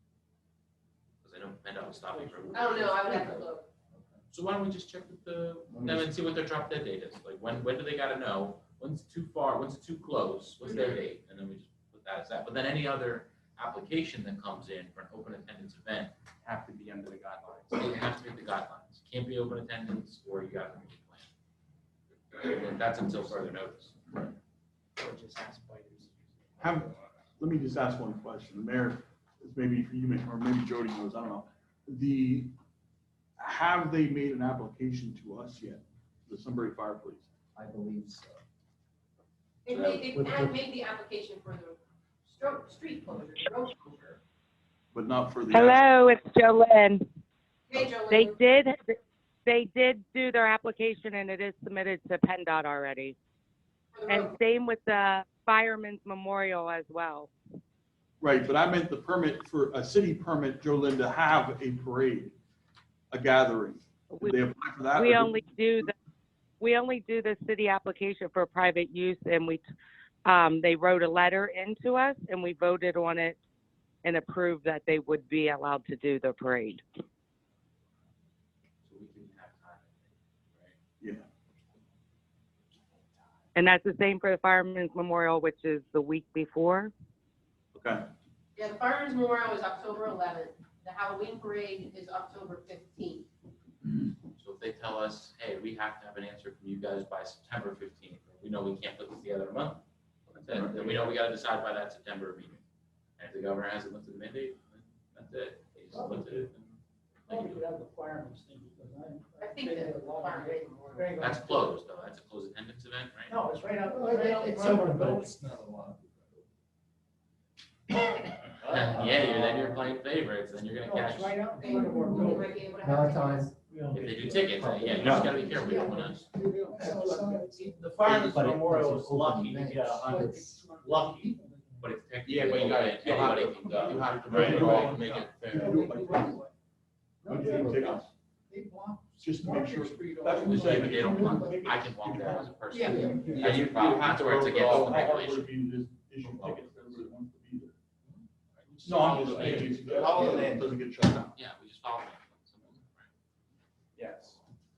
they don't end up stopping for. I don't know, I would have to look. So why don't we just check with the, Let me them and see what their drop dead date is, like when, when do they gotta know? When's too far, when's it too close, what's their date, and then we just put that as that, but then any other application that comes in for an open attendance event, Have to be under the guidelines. it has to meet the guidelines, can't be open attendance or you gotta make a plan. And that's until further notice. Have, let me just ask one question. The Mayor, this maybe for you, may- or maybe Jody knows, I don't know. The, have they made an application to us yet, the Sunbury Fire Police? I believe so. They made, they had made the application for the stroke, street closure, road closure. But not for the. Hello, it's Jolynn. Hey, Joe. They did, they did do their application and it is submitted to PennDOT already. For the And road. same with the Fireman's Memorial as well. Right, but I meant the permit for, a city permit, Jolynn, to have a parade, a gathering. Did they We, apply for that? or we did- only do the, we only do the city application for private use and we, um, they wrote a letter into us and we voted on it and approved that they would be allowed to do the parade. So we can have time, right? Yeah. And that's the same for the Fireman's Memorial, which is the week before. Okay, Yeah, the Fireman's Memorial is October eleventh, the Halloween parade is October fifteenth. So if they tell us, hey, we have to have an answer from you guys by September fifteenth, we know we can't put this together in a month, then, then we know we gotta decide by that September meeting. And if the governor hasn't lifted the mandate, then that's it, they just lifted it. and they Probably can do could have the firemen's thing, because I. I think that the firemen- it. That's closed, though, that's a closed attendance event, right? No, it's right out, right out. It's front of over, the but building. it's not a lot. Yeah, you're, then you're playing favorites, then you're gonna No, it's catch, right out They in front of our we building. might be able to No, have it's on. if they do tickets, then yeah, you just gotta be careful, you don't wanna. The firemen's Fireman's Memorial memorial is is lucky lucky to to get get a hundred- lucky. But it's technically. Yeah, but you gotta, you have Anybody to, can go. you have to. Right. make it all- make it fair. Would you take tickets? Just to make sure. That's what we're saying. They don't want- I can walk down as a person. Yeah, you, you That's have to. where it's rope it against all. the regulation. No, I'm just saying. Doesn't get shut down. Yeah, we just follow them. Yes.